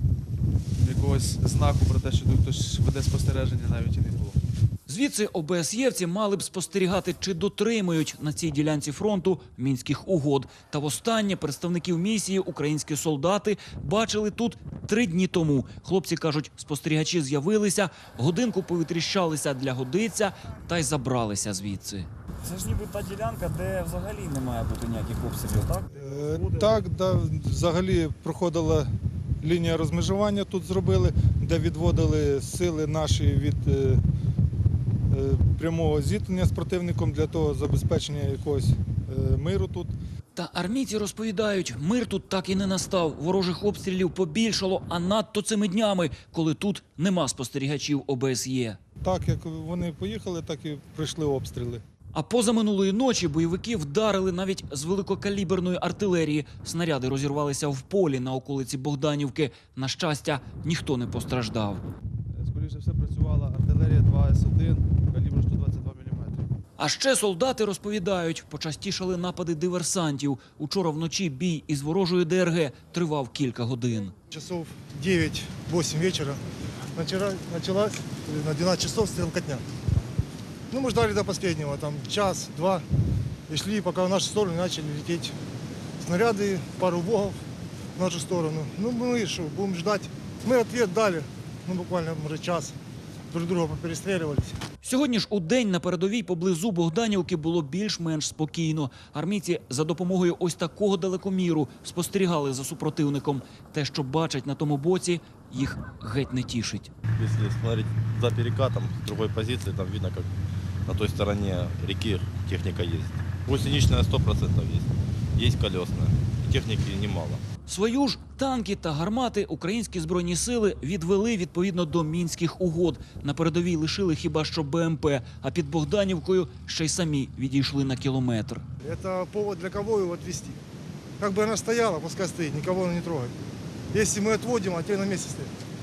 Якогось знаку про те, що тут хтось веде спостереження, навіть і не було. Звідси ОБСЄвці мали б спостерігати, чи дотримують на цій ділянці фронту мінських угод. Та востаннє представників місії українські солдати бачили тут три дні тому. Хлопці кажуть, спостерігачі з'явилися, годинку повітріщалися для годиця та й забралися звідси. Це ж ніби та ділянка, де взагалі не має бути ніяких обстрілів, так? Е, Так, да, взагалі проходила лінія розмежування тут зробили, де відводили сили наші від е, е, прямого зіткнення з противником для того забезпечення якогось е, миру тут. Та армійці розповідають, мир тут так і не настав. Ворожих обстрілів побільшало, а надто цими днями, коли тут нема спостерігачів ОБСЄ. Так як вони поїхали, так і прийшли обстріли. А позаминулої ночі бойовики вдарили навіть з великокаліберної артилерії. Снаряди розірвалися в полі на околиці Богданівки. На щастя, ніхто не постраждав. Е, Скоріше все працювала артилерія 2С1 калібру 122 мм. А ще солдати розповідають, почастішали напади диверсантів. Учора вночі бій із ворожою ДРГ тривав кілька годин. Часов 9-8 вечора почалась на 12 часов стрілкотня. Ну, ми ждали до останнього, там час-два. І йшли, поки в нашу сторону почали летіти снаряди, пару богів в нашу сторону. Ну, ми що, будемо ждати. Ми відповідь дали, ну, буквально може, час друг друга поперестрілювалися. Сьогодні ж у день на передовій поблизу Богданівки було більш-менш спокійно. Армійці за допомогою ось такого далекоміру спостерігали за супротивником. Те, що бачать на тому боці, їх геть не тішить. Если смотреть за перекатом с другой позиции, там видно, как на той стороне реки техника ездит. Гусеничная 100% есть. Есть колесная. И техники немало. Свою ж танки та гармати українські збройні сили відвели відповідно до мінських угод. На передовій лишили хіба що БМП, а під Богданівкою ще й самі відійшли на кілометр. Це повод для кого його відвести. Як би вона стояла, пускай стоїть, нікого не трогає. Якщо ми відводимо, а ті на місці стоїть.